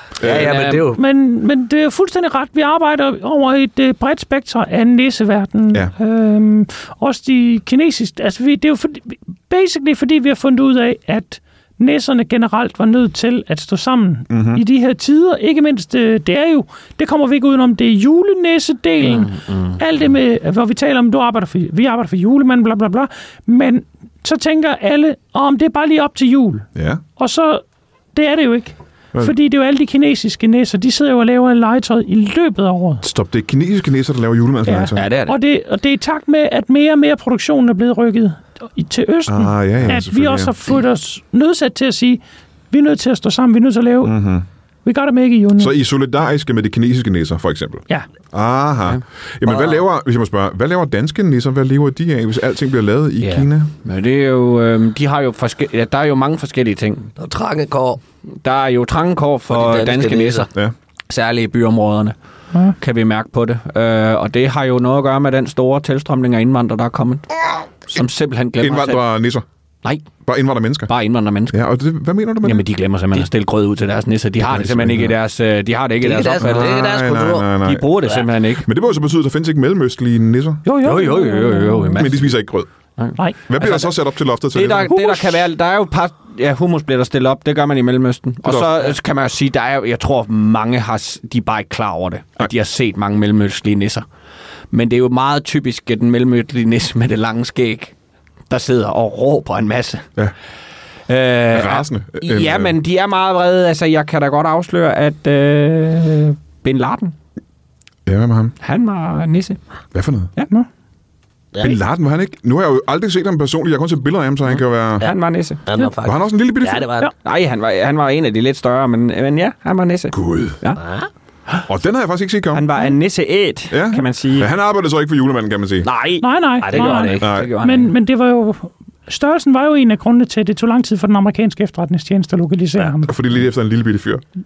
Ja, ja, øh, men det er jo... Men, men det er fuldstændig ret. Vi arbejder over et øh, bredt spektrum af næseverdenen. Ja. Øhm, også de kinesiske. Altså, vi, det er jo for, basically fordi, vi har fundet ud af, at næserne generelt var nødt til at stå sammen mm-hmm. i de her tider. Ikke mindst, øh, det er jo, det kommer vi ikke udenom, det er julenæsedelen. Mm-hmm. Alt det med, hvor vi taler om, du arbejder for, vi arbejder for julemanden, bla bla bla. Men så tænker alle, om det er bare lige op til jul. Ja. Og så, det er det jo ikke. Hvad? Fordi det er jo alle de kinesiske næser, de sidder jo og laver en legetøj i løbet af året. Stop, det er kinesiske nisser, der laver julemandslegetøj. Ja, det er det. Og det, og det er i takt med, at mere og mere produktionen er blevet rykket i- til Østen, Ah, ja, ja, at vi selvfølgelig, også ja. har fået os nødsat til at sige, vi er nødt til at stå sammen, vi er nødt til at lave, mm-hmm. we gotta make it union. Så I er solidariske med de kinesiske nisser, for eksempel? Ja, Aha. Jamen, hvad laver, hvis jeg må spørge, hvad laver danske nisser? Hvad lever de af, hvis alting bliver lavet i Ja. Kina? Men det er jo, øh, de har jo forske- ja, der er jo mange forskellige ting. Der er trange kår. Der er jo trangekår for, de danske, danske danske nisser, Ja. særligt i byområderne. Ja. kan vi mærke på det. Øh, og det har jo noget at gøre med den store tilstrømning af indvandrere, der er kommet, som simpelthen glemmer at sætte- Indvandrere nisser. Nej, Bare indvandrere mennesker. bare indvandrermennesker. Ja, og det, hvad mener du med Jamen, de glemmer simpelthen at stille grød ud til deres nisser. De har det simpelthen ikke i deres, øh, de har det ikke i Det er deres ikke deres, det er opfattelse. ikke deres Nej, kultur. nej, nej, nej. De bruger det simpelthen ikke. Men det må jo så betyde, at der findes ikke mellemøstlige nisser. Jo, Jo, jo, jo, jo, jo, jo. jo. Men de spiser ikke grød. Nej. Hvad bliver der så sat op til loftet til? Altså, Det der, det, der kan være, der er jo et par ja, hummus bliver der stillet op, det gør man i Mellemøsten. Og så øh, kan man jo sige, der er jo, jeg tror, mange har, s- de er bare ikke klar over det, og de har set mange mellemøstlige nisser. Men det er jo meget typisk, at den mellemøstlige nisse med det lange skæg, der sidder og råber en masse. Ja. Øh, Rasende. Øh, ja, men de er meget vrede. Altså, jeg kan da godt afsløre, at øh, Bin Laden, Ja, hvad med ham? han var nisse. Hvad for noget? Ja, Ja. Bin Laden, var han ikke? Nu har jeg jo aldrig set ham personligt. Jeg har kun set billeder af ham, så han kan jo være... Mm. ja. han var nisse. Ja, men Var han faktisk. også en lille bitte Ja, fyr? det var Ja. ja. Nej, han var, han var en af de lidt større, men, men ja, han var nisse. Gud. Ja. Og den har jeg faktisk ikke set komme. Han var en nisseæt, Ja. ja. kan man sige. Ja, han arbejder så ikke for julemanden, kan man sige. Nej, Nej, nej. nej, det gjorde han ikke. Nej. Det gjorde han Men, ikke. men det var jo... Størrelsen var jo en af grundene til, at det tog lang tid for den amerikanske efterretningstjeneste at lokalisere ja. ham. Fordi lige efter en lille bitte fyr.